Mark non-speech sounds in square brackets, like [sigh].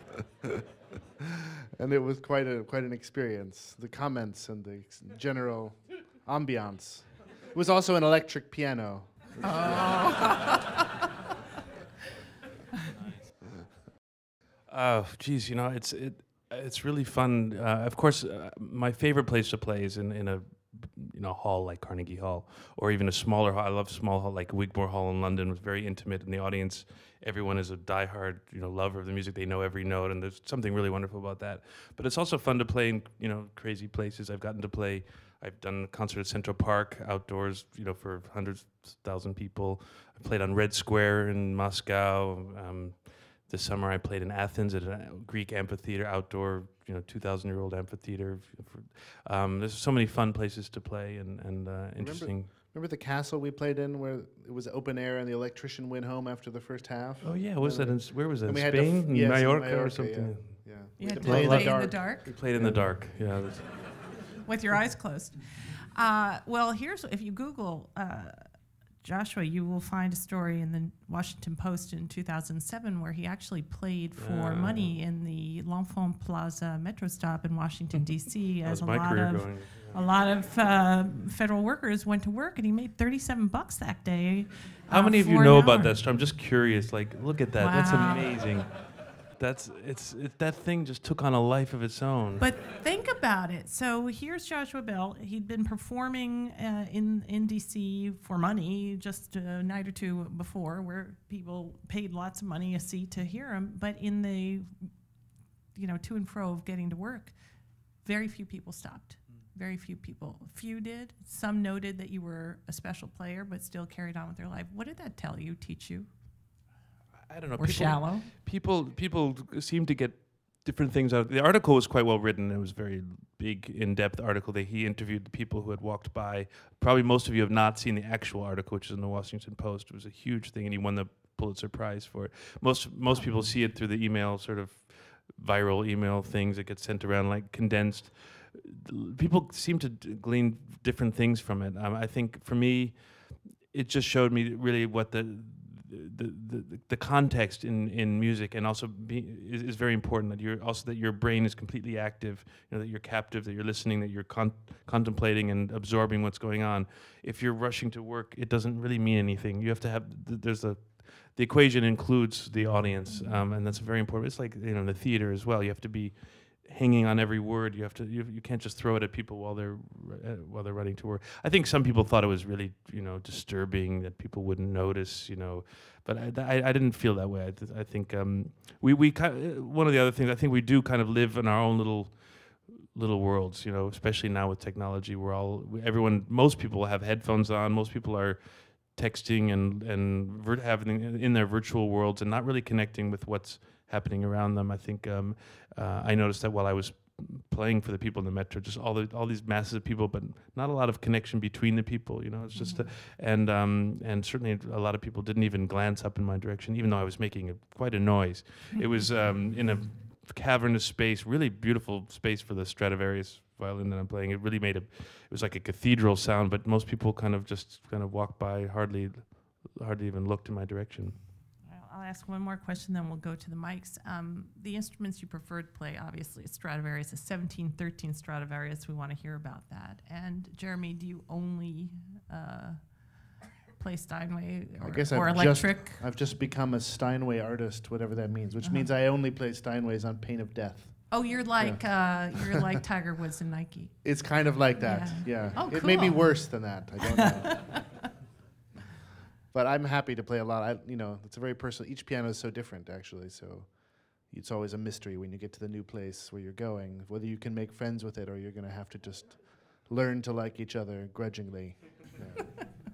[laughs] and it was quite a quite an experience. The comments and the general ambiance. It was also an electric piano. [laughs] Oh, geez, you know, it's it, it's really fun. Uh, of course, uh, my favorite place to play is in, in a you know hall like Carnegie Hall, or even a smaller hall. I love small hall like Wigmore Hall in London. Was very intimate, and the audience, everyone is a diehard you know lover of the music. They know every note, and there's something really wonderful about that. But it's also fun to play in you know crazy places. I've gotten to play. I've done a concert at Central Park outdoors, you know, for hundreds, thousand people. I played on Red Square in Moscow. Um, this summer I played in Athens at a Greek amphitheater, outdoor, you know, 2,000 year old amphitheater. For, um, there's so many fun places to play and, and uh, interesting. Remember the castle we played in where it was open air and the electrician went home after the first half? Oh, yeah. Was that in, where was that? And In we had to f- Spain? In yes, in Mallorca, or something? Yeah. yeah. You We had to play in the play in the dark. dark We played in the dark. Yeah. With your eyes closed. Uh, well, here's if you Google uh, Joshua, you will find a story in the Washington Post in 2007 where he actually played for Ah. money in the L'Enfant Plaza metro stop in Washington [laughs] D.C. As a lot of going. a lot of uh, federal workers went to work, and he made 37 bucks that day. How uh, many of you know about that story? I'm just curious. Like, look at that. That's amazing. That's it's it, that thing just took on a life of its own. But think about it. So here's Joshua Bell. He'd been performing uh, in in DC for money just a night or two before, where people paid lots of money a seat to hear him. But in the you know to and fro of getting to work, very few people stopped. Very few people. Few did. Some noted that you were a special player, but still carried on with their life. What did that tell you? Teach you? I don't know. Or people, shallow? people people seem to get different things out. The article was quite well written. It was a very big, in-depth article that he interviewed the people who had walked by. Probably most of you have not seen the actual article, which is in the Washington Post. It was a huge thing, and he won the Pulitzer Prize for it. Most most people see it through the email, sort of viral email things that get sent around, like condensed. People seem to d- glean different things from it. Um, I think for me, it just showed me really what the the, the, the context in, in music and also be, is, is very important that you're also that your brain is completely active you know that you're captive that you're listening that you're con- contemplating and absorbing what's going on. If you're rushing to work it doesn't really mean anything. You have to have th- there's a the equation includes the audience um, and that's very important. It's like you know the theater as well you have to be hanging on every word. You have to you, you can't just throw it at people while they're uh, while they're running to work. I think some people thought it was really you know disturbing that people wouldn't notice you know. But i, I, I didn't feel that way. I, th- I think um, we we kind one of the other things i think we do kind of live in our own little little worlds you know especially now with technology. We're all everyone most people have headphones on. Most people are texting and and vir- having in their virtual worlds and not really connecting with what's happening around them. I think um, uh, I noticed that while I was playing for the people in the metro, just all the all these masses of people, but not a lot of connection between the people. You know, it's just a, and um, and certainly a lot of people didn't even glance up in my direction, even though I was making a, quite a noise. It was um, in a cavernous space, really beautiful space for the Stradivarius violin that I'm playing. It really made a, it was like a cathedral sound, but most people kind of just kind of walked by, hardly, hardly even looked in my direction. Ask one more question, then we'll go to the mics. Um, the instruments you preferred to play, obviously, Stradivarius, a 1713 Stradivarius. We want to hear about that. And Jeremy, do you only uh, play Steinway or, I guess or I've electric? just I've just become a Steinway artist, whatever that means, which Uh-huh. means I only play Steinways on pain of death. oh, you're like uh, you're like Tiger Woods and Nike. It's kind of like that. Yeah. Yeah. Oh, it may be worse than that. I don't know. [laughs] but I'm happy to play a lot. I, you know, it's a very personal. Each piano is so different, actually. So it's always a mystery when you get to the new place where you're going, whether you can make friends with it or you're going to have to just learn to like each other grudgingly. Yeah. [laughs]